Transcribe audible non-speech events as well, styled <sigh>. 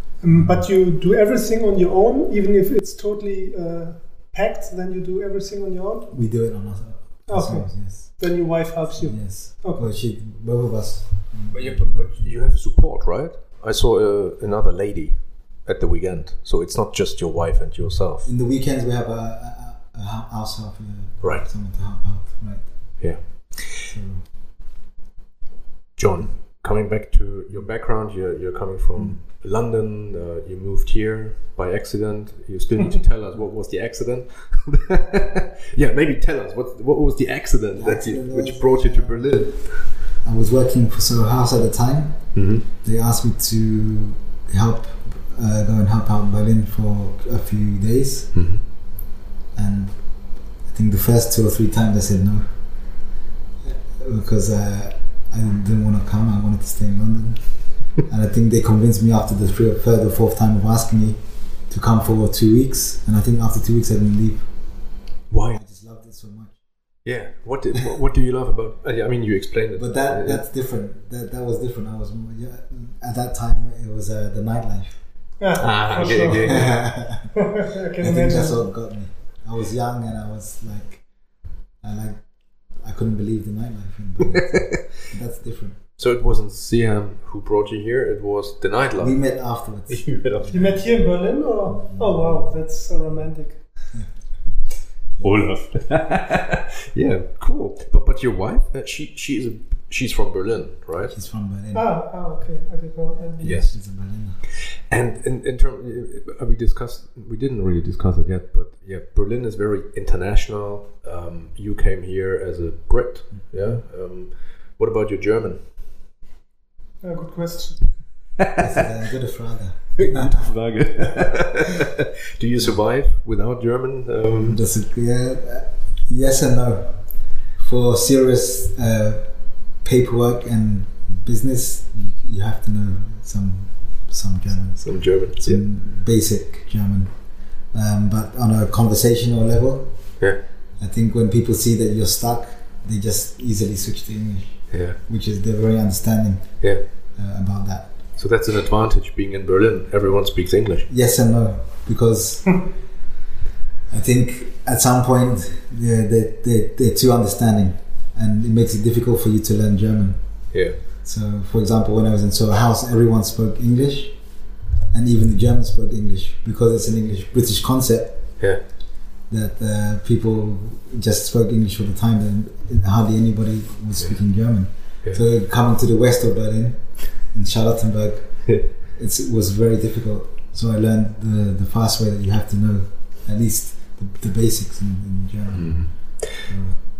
Um, but you do everything on your own, even if it's totally uh, packed. Then you do everything on your own. We do it on us- Okay. Yes. Then your wife helps you. Yes. Okay. Well, she, both of us. But you, but you have support, right? I saw uh, another lady at the weekend, so it's not just your wife and yourself. In the weekends, we have a, a, a hou- house help, yeah, Right. someone to help out. Right. Yeah. So, John, coming back to your background, you're, you're coming from London, uh, you moved here by accident. You still need to tell us what was the accident. <laughs> yeah, maybe tell us what what was the accident that you, which brought you to Berlin. I was working for Soho House at the time. Mm-hmm. They asked me to help uh, go and help out in Berlin for a few days. Mm-hmm. and I think the first two or three times I said no because uh, I didn't want to come. I wanted to stay in London, <laughs> and I think they convinced me after the three, third or fourth time of asking me to come for two weeks. And I think after two weeks I didn't leave. Why? I just loved it so much. Yeah. What, did, what what do you love about? I mean, you explained it. But that that's different. That that was different. I was yeah, at that time it was uh, the nightlife. Yeah, Ah, for okay, sure. okay. I <laughs> I can think that's what got me. I was young and I was like, I like, I couldn't believe the nightlife. In Berlin. <laughs> that's different. So it wasn't Siham who brought you here; it was the nightlife. We met afterwards. <laughs> You met up- You met here in Berlin, or oh wow, that's so romantic. Olaf. yeah, cool. But but your wife, uh, she is. a, she's from Berlin, right? She's from Berlin. Ah, ah okay, I did not. I mean, Yes. she's a Berliner. And in, in terms, we discussed, we didn't really discuss it yet, but yeah, Berlin is very international. Um, you came here as a Brit, yeah. Um, what about your German? Ah, good question. Das ist eine gute Frage. Do you survive without German? Um, Das ist, yeah, uh, yes and no. For serious uh, paperwork and business, you, you have to know some some German, some German, yeah. some basic German. Um, but on a conversational level, yeah, I think when people see that you're stuck, they just easily switch to English, yeah, which is they're very understanding yeah. uh, about that. So that's an advantage being in Berlin. Everyone speaks English. Yes and no, because <laughs> I think at some point yeah, they, they, they're too understanding and it makes it difficult for you to learn German. Yeah, So, for example, when I was in Soho House, everyone spoke English and even the Germans spoke English because it's an English British concept yeah, that uh, people just spoke English all the time and hardly anybody was speaking German. Yeah. So, coming to the west of Berlin in Charlottenburg, it's, it was very difficult. So I learned the, the fast way that you have to know at least the, the basics in, in German. Mhm. So,